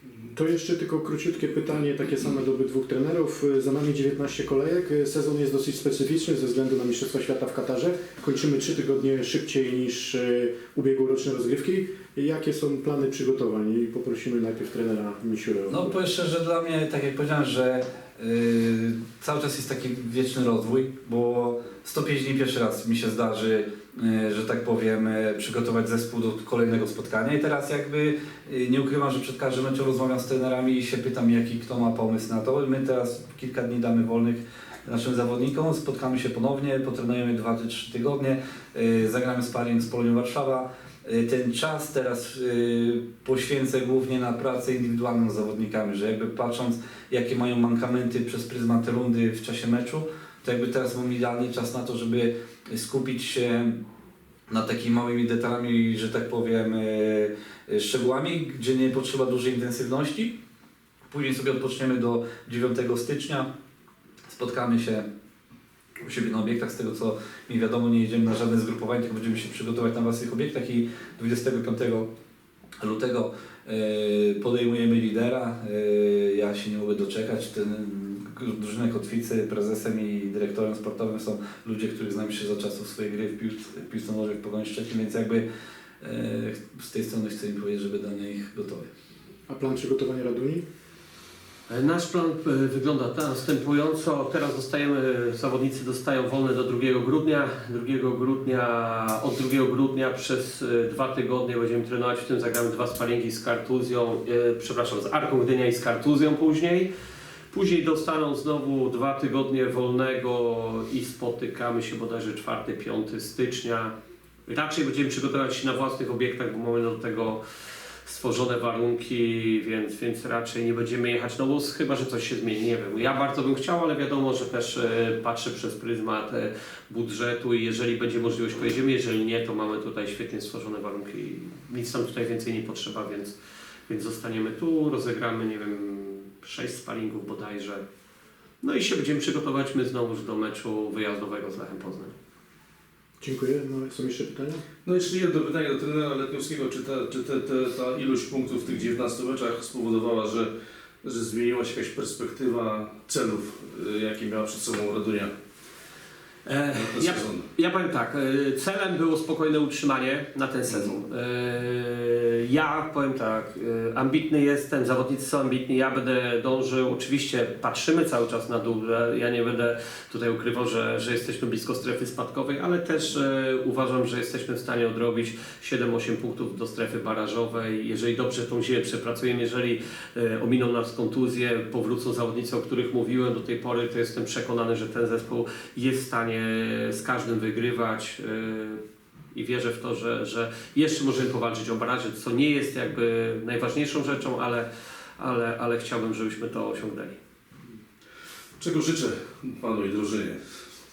To jeszcze tylko króciutkie pytanie, takie same do obydwu trenerów. Za nami 19 kolejek. Sezon jest dosyć specyficzny ze względu na Mistrzostwa Świata w Katarze. Kończymy 3 tygodnie szybciej niż e, ubiegłoroczne rozgrywki. Jakie są plany przygotowań? I poprosimy najpierw trenera Misiurę. No powiem szczerze, że dla mnie, tak jak powiedziałem, że yy, cały czas jest taki wieczny rozwój, bo 105 dni pierwszy raz mi się zdarzy, że tak powiem, yy, przygotować zespół do kolejnego spotkania i teraz jakby yy, nie ukrywam, że przed każdym meczem rozmawiam z trenerami i się pytam, jaki kto ma pomysł na to. My teraz kilka dni damy wolnych naszym zawodnikom, spotkamy się ponownie, potrenujemy 2-3 tygodnie, zagramy sparring z Polonią Warszawa. Y, ten czas teraz y, poświęcę głównie na pracę indywidualną z zawodnikami, że jakby patrząc jakie mają mankamenty przez pryzmat rundy w czasie meczu, to jakby teraz mam idealny czas na to, żeby skupić się na takimi małymi detalami, że tak powiem, y, y, szczegółami, gdzie nie potrzeba dużej intensywności. Później sobie odpoczniemy do 9 stycznia, spotkamy się u siebie na obiektach, z tego co mi wiadomo, nie jedziemy na żadne zgrupowanie, tylko będziemy się przygotować na własnych obiektach i 25 lutego e, podejmujemy lidera. E, Ja się nie mogę doczekać. Ten drużynę kotwicy, prezesem i dyrektorem sportowym są ludzie, których znam się za czasów swojej gry w piłce, w piłce nożnej w Pogoni Szczecin, więc jakby e, z tej strony chcę im powiedzieć, żeby dane ich gotowe. A plan przygotowania Raduni? Nasz plan e, wygląda następująco. Teraz dostajemy, zawodnicy dostają wolne do 2 grudnia. 2 grudnia, od 2 grudnia przez e, dwa tygodnie będziemy trenować, w tym zagramy dwa sparingi z Kartuzją, e, przepraszam, z Arką Gdynia i z Kartuzją później. Później dostaną znowu dwa tygodnie wolnego i spotykamy się bodajże 4-5 stycznia. Raczej będziemy przygotować się na własnych obiektach, bo mamy do tego stworzone warunki, więc, więc raczej nie będziemy jechać, no bo chyba, że coś się zmieni, nie wiem. Ja bardzo bym chciał, ale wiadomo, że też e, patrzę przez pryzmat e, budżetu i jeżeli będzie możliwość, pojedziemy, jeżeli nie, to mamy tutaj świetnie stworzone warunki. Nic nam tutaj więcej nie potrzeba, więc, więc zostaniemy tu, rozegramy, nie wiem, sześć sparingów bodajże. No i się będziemy przygotować my znowuż do meczu wyjazdowego z Lechem Poznań. Dziękuję. No, są jeszcze pytania? No jeszcze jedno pytanie do trenera Letniowskiego. Czy, ta, czy te, te, ta ilość punktów w tych 19 meczach spowodowała, że, że zmieniła się jakaś perspektywa celów, y, jakie miała przed sobą Radunia E, ten ja? Ja powiem tak, e, celem było spokojne utrzymanie na ten sezon. E, Ja powiem tak, e, ambitny jestem, zawodnicy są ambitni, ja będę dążył, oczywiście patrzymy cały czas na dół, ja nie będę tutaj ukrywał, że, że jesteśmy blisko strefy spadkowej, ale też e, uważam, że jesteśmy w stanie odrobić 7-8 punktów do strefy barażowej. Jeżeli dobrze tą ziemię przepracujemy, jeżeli e, ominą nas kontuzje, powrócą zawodnicy, o których mówiłem do tej pory, to jestem przekonany, że ten zespół jest w stanie z każdym wygrywać yy, i wierzę w to, że, że jeszcze możemy powalczyć o baraże, co nie jest jakby najważniejszą rzeczą, ale, ale, ale chciałbym, żebyśmy to osiągnęli. Czego życzę panu i drużynie?